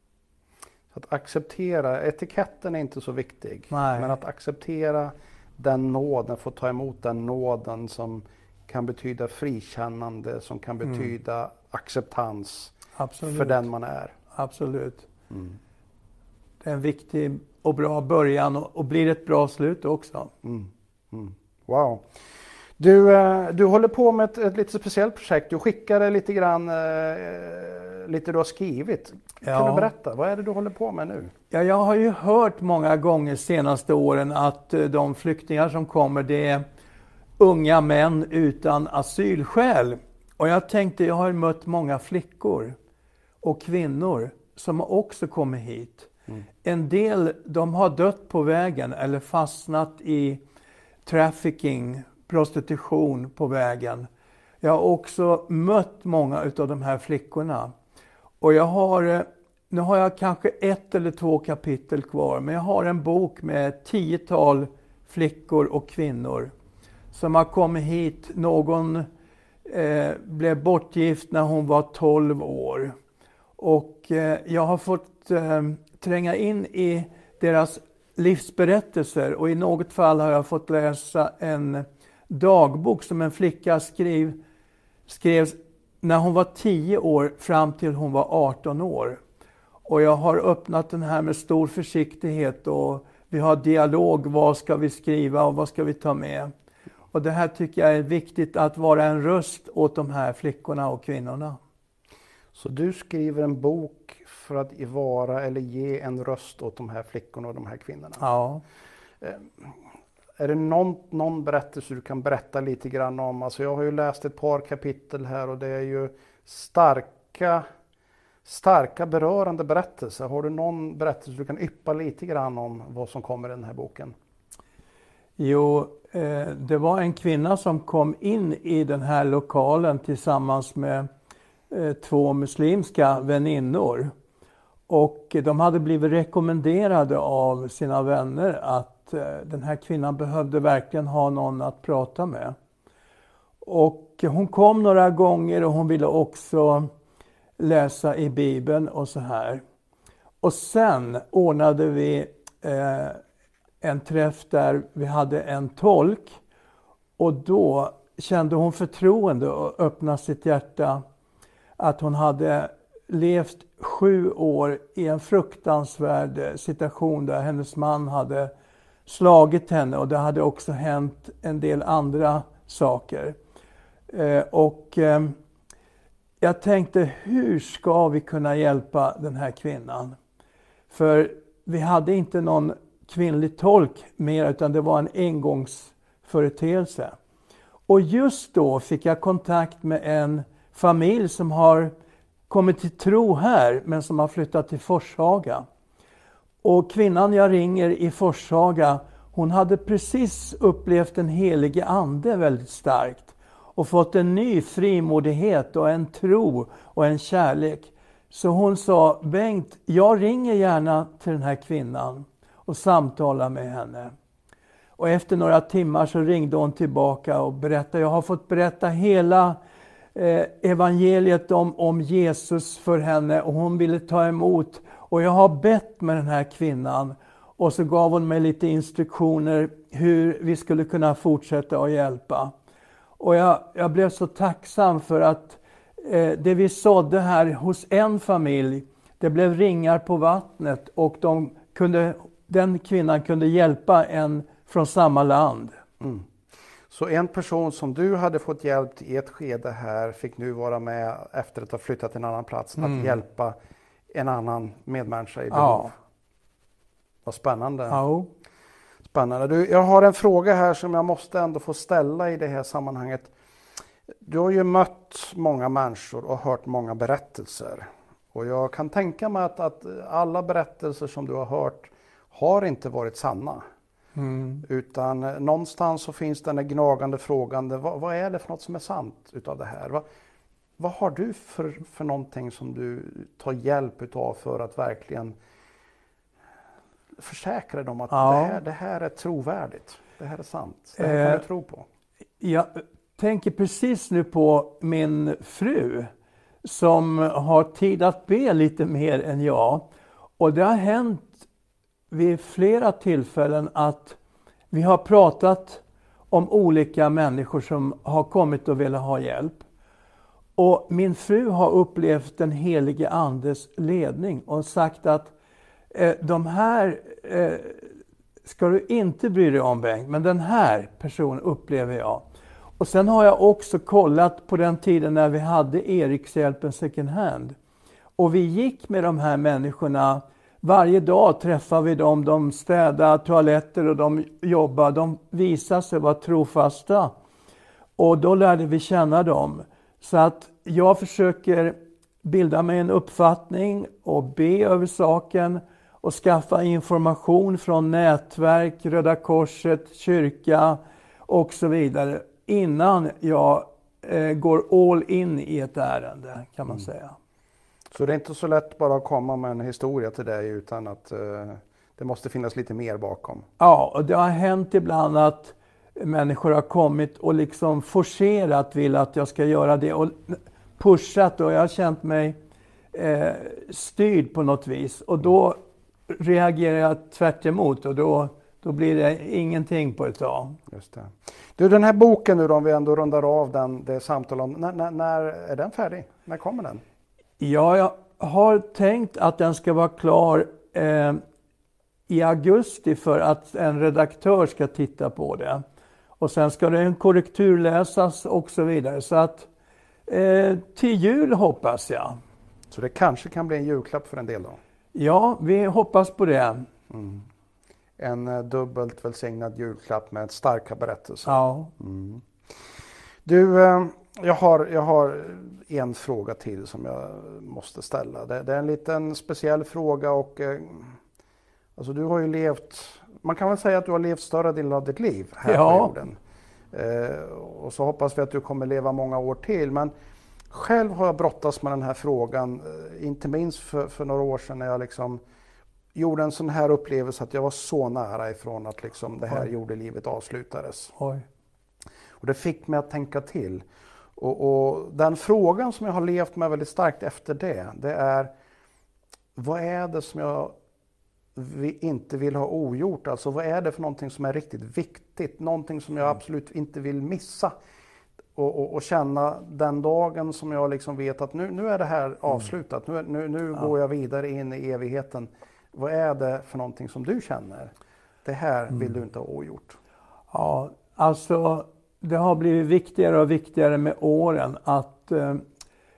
Att acceptera, etiketten är inte så viktig, Nej. men att acceptera den nåden, få ta emot den nåden som kan betyda frikännande, som kan mm. betyda mm. acceptans Absolut. för den man är. Absolut. Mm. Det är en viktig och bra början och, och blir ett bra slut också. Mm. mm. Wow. Du, eh, du håller på med ett, ett lite speciellt projekt. Du skickade lite grann, eh, lite du har skrivit. Ja. Kan du berätta, vad är det du håller på med nu? Ja, jag har ju hört många gånger senaste åren att eh, de flyktingar som kommer, det är unga män utan asylskäl. Och jag tänkte, jag har mött många flickor och kvinnor som också kommer hit. Mm. En del, de har dött på vägen eller fastnat i trafficking prostitution på vägen. Jag har också mött många utav de här flickorna. Och jag har, eh, nu har jag kanske ett eller två kapitel kvar, men jag har en bok med ett tiotal flickor och kvinnor som har kommit hit. Någon eh, blev bortgift när hon var 12 år. Och eh, jag har fått eh, tränga in i deras livsberättelser och i något fall har jag fått läsa en dagbok som en flicka skrev, skrevs när hon var 10 år fram till hon var 18 år. Och jag har öppnat den här med stor försiktighet och vi har dialog. Vad ska vi skriva och vad ska vi ta med? Och det här tycker jag är viktigt att vara en röst åt de här flickorna och kvinnorna. Så du skriver en bok för att vara eller ge en röst åt de här flickorna och de här kvinnorna? Ja. Är det någon, någon berättelse du kan berätta lite grann om? Alltså jag har ju läst ett par kapitel här och det är ju starka, starka berörande berättelser. Har du någon berättelse du kan yppa lite grann om vad som kommer i den här boken? Jo, eh, det var en kvinna som kom in i den här lokalen tillsammans med eh, två muslimska väninnor. Och de hade blivit rekommenderade av sina vänner att Eh, den här kvinnan behövde verkligen ha någon att prata med. Och hon kom några gånger och hon ville också läsa i Bibeln och så här. Och sen ordnade vi eh, en träff där vi hade en tolk och då kände hon förtroende och öppnade sitt hjärta att hon hade levt sju år i en fruktansvärd eh, situation där hennes man hade slagit henne och det hade också hänt en del andra saker. Eh, och eh, jag tänkte, hur ska vi kunna hjälpa den här kvinnan? För vi hade inte någon kvinnlig tolk mer, utan det var en engångsföreteelse. Och just då fick jag kontakt med en familj som har kommit till tro här, men som har flyttat till Forshaga. Och kvinnan jag ringer i Forshaga, hon hade precis upplevt den helige Ande väldigt starkt och fått en ny frimodighet och en tro och en kärlek. Så hon sa, Bengt, jag ringer gärna till den här kvinnan och samtalar med henne. Och efter några timmar så ringde hon tillbaka och berättade, jag har fått berätta hela eh, evangeliet om, om Jesus för henne och hon ville ta emot. Och jag har bett med den här kvinnan och så gav hon mig lite instruktioner hur vi skulle kunna fortsätta att hjälpa. Och jag, jag blev så tacksam för att eh, det vi sådde här hos en familj, det blev ringar på vattnet och de kunde, den kvinnan kunde hjälpa en från samma land. Mm. Så en person som du hade fått hjälp i ett skede här fick nu vara med efter att ha flyttat till en annan plats mm. att hjälpa en annan medmänniska i behov. Ja. Vad spännande. Ja. Spännande. Du, jag har en fråga här som jag måste ändå få ställa i det här sammanhanget. Du har ju mött många människor och hört många berättelser. Och jag kan tänka mig att, att alla berättelser som du har hört har inte varit sanna. Mm. Utan eh, någonstans så finns den där gnagande frågan, vad, vad, är det för något som är sant utav det här? Vad, vad har du för, för någonting som du tar hjälp utav för att verkligen försäkra om att ja. det, här, det här är trovärdigt, det här är sant, det här kan eh, du tro på? Jag tänker precis nu på min fru som har tid att be lite mer än jag. Och det har hänt vid flera tillfällen att vi har pratat om olika människor som har kommit och velat ha hjälp. Och min fru har upplevt den helige Andes ledning och sagt att eh, de här eh, ska du inte bry dig om Bengt, men den här personen upplever jag. Och sen har jag också kollat på den tiden när vi hade Erikshjälpen second hand. Och vi gick med de här människorna varje dag träffade vi dem, de städade toaletter och de jobbade. De visade sig vara trofasta. Och då lärde vi känna dem. Så att jag försöker bilda mig en uppfattning och be över saken och skaffa information från nätverk, Röda Korset, kyrka och så vidare innan jag eh, går all in i ett ärende kan man mm. säga. Så det är inte så lätt bara att komma med en historia till dig utan att eh, det måste finnas lite mer bakom. Ja, och det har hänt ibland att människor har kommit och liksom forcerat vill att jag ska göra det och pushat och jag har känt mig eh, styrd på något vis och då reagerar jag tvärt emot och då, då blir det ingenting på ett tag. Just det. Du, den här boken nu då, om vi ändå rundar av den, det samtal om, när, när, när är den färdig? När kommer den? Ja, jag har tänkt att den ska vara klar eh, i augusti för att en redaktör ska titta på det. Och sen ska den korrekturläsas och så vidare. Så att eh, till jul hoppas jag. Så det kanske kan bli en julklapp för en del då? Ja, vi hoppas på det. Mm. En eh, dubbelt välsignad julklapp med starka berättelser. Ja. Mm. Du, eh, jag har, jag har en fråga till som jag måste ställa. Det, det är en liten speciell fråga och eh, alltså du har ju levt, man kan väl säga att du har levt större delen av ditt liv här Ja. på jorden. Eh, och så hoppas vi att du kommer leva många år till. Men själv har jag brottats med den här frågan, eh, inte minst för, för några år sedan när jag liksom gjorde en sån här upplevelse att jag var så nära ifrån att liksom det här Oj. jordelivet avslutades. Oj. Och det fick mig att tänka till. Och, och den frågan som jag har levt med väldigt starkt efter det, det är vad är det som jag vi inte vill ha ogjort? Alltså vad är det för någonting som är riktigt viktigt? Någonting som jag absolut inte vill missa. Och, och, och känna den dagen som jag liksom vet att nu, nu är det här avslutat. Nu, nu, nu går jag vidare in i evigheten. Vad är det för någonting som du känner? Det här vill du inte ha ogjort. Ja, alltså det har blivit viktigare och viktigare med åren att eh,